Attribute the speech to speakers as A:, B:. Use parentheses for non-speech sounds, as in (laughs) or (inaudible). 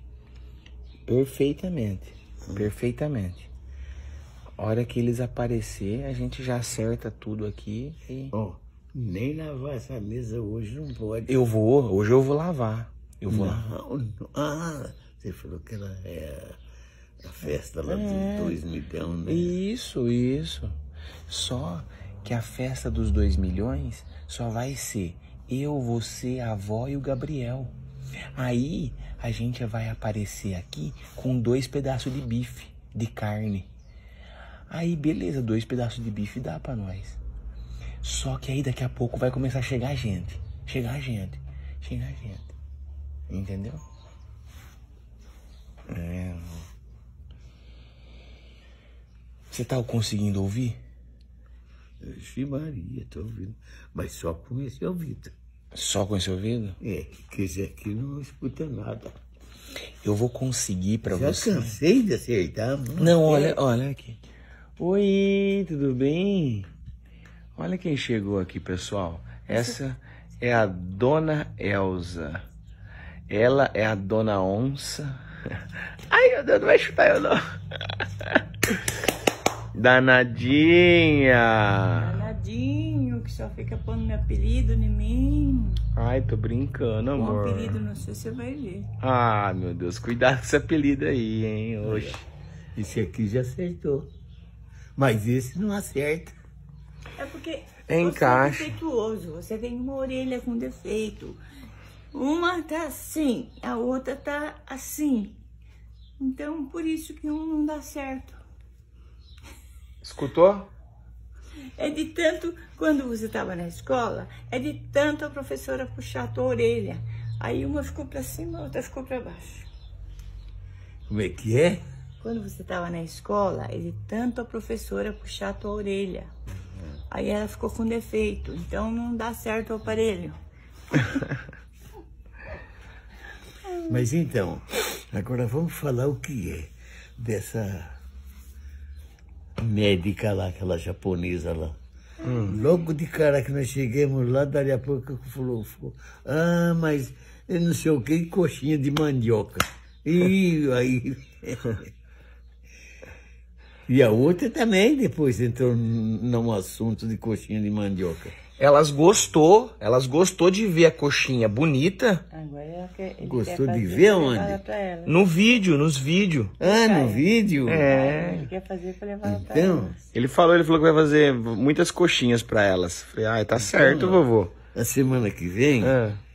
A: Perfeitamente. Perfeitamente. A hora que eles aparecer, a gente já acerta tudo aqui e.
B: Ó, nem lavar essa mesa hoje não pode.
A: Eu vou, hoje eu vou lavar. Eu vou lavar.
B: Não, não. Ah, você falou que ela é a festa lá
A: É.
B: dos dois milhões, né?
A: Isso, isso. Só que a festa dos dois milhões só vai ser eu, você, a avó e o Gabriel. Aí a gente vai aparecer aqui com dois pedaços de bife, de carne. Aí beleza, dois pedaços de bife dá pra nós. Só que aí daqui a pouco vai começar a chegar gente. Chegar gente. Chegar gente. Entendeu? É. Você tá conseguindo ouvir?
B: Vixe Maria, tô ouvindo. Mas só com esse ouvido.
A: Só com esse ouvido?
B: É, que esse aqui não escuta nada.
A: Eu vou conseguir pra
B: Já
A: você.
B: cansei de acertar, mano.
A: Não, olha, olha aqui. Oi, tudo bem? Olha quem chegou aqui, pessoal. Essa é a Dona Elza. Ela é a Dona Onça. (laughs) Ai, meu Deus, não vai chutar eu não. (laughs) Danadinha.
C: Só fica pondo meu apelido em mim.
A: Ai, tô brincando,
C: Um
A: amor.
C: apelido, não sei se você vai ver.
A: Ah, meu Deus, cuidado com esse apelido aí, hein? Oxe.
B: Esse aqui já acertou. Mas esse não acerta.
C: É porque
A: É
C: você é defeituoso, você tem uma orelha com defeito. Uma tá assim, a outra tá assim. Então, por isso que um não dá certo.
A: Escutou?
C: É de tanto, quando você estava na escola, é de tanto a professora puxar a tua orelha. Aí uma ficou para cima, a outra ficou para baixo.
B: Como é que é?
C: Quando você estava na escola, é de tanto a professora puxar a tua orelha. Aí ela ficou com defeito, então não dá certo o aparelho. (laughs)
B: Mas então, agora vamos falar o que é dessa médica lá, aquela japonesa lá. Logo de cara que nós chegamos lá, dali a pouco falou, falou ah, mas eu não sei o que, coxinha de mandioca. E aí. (laughs) e a outra também depois entrou num assunto de coxinha de mandioca.
A: Elas gostou, elas gostou de ver a coxinha bonita
C: Agora ela quer, ele
B: Gostou
C: quer
B: de ver onde?
A: no vídeo, nos vídeos.
B: Ah, no vídeo?
A: É.
C: Ele quer fazer pra levar
B: Então.
A: Ele falou, ele falou que vai fazer muitas coxinhas pra elas. Falei, ai, tá certo, vovô.
B: a semana que vem,
A: É.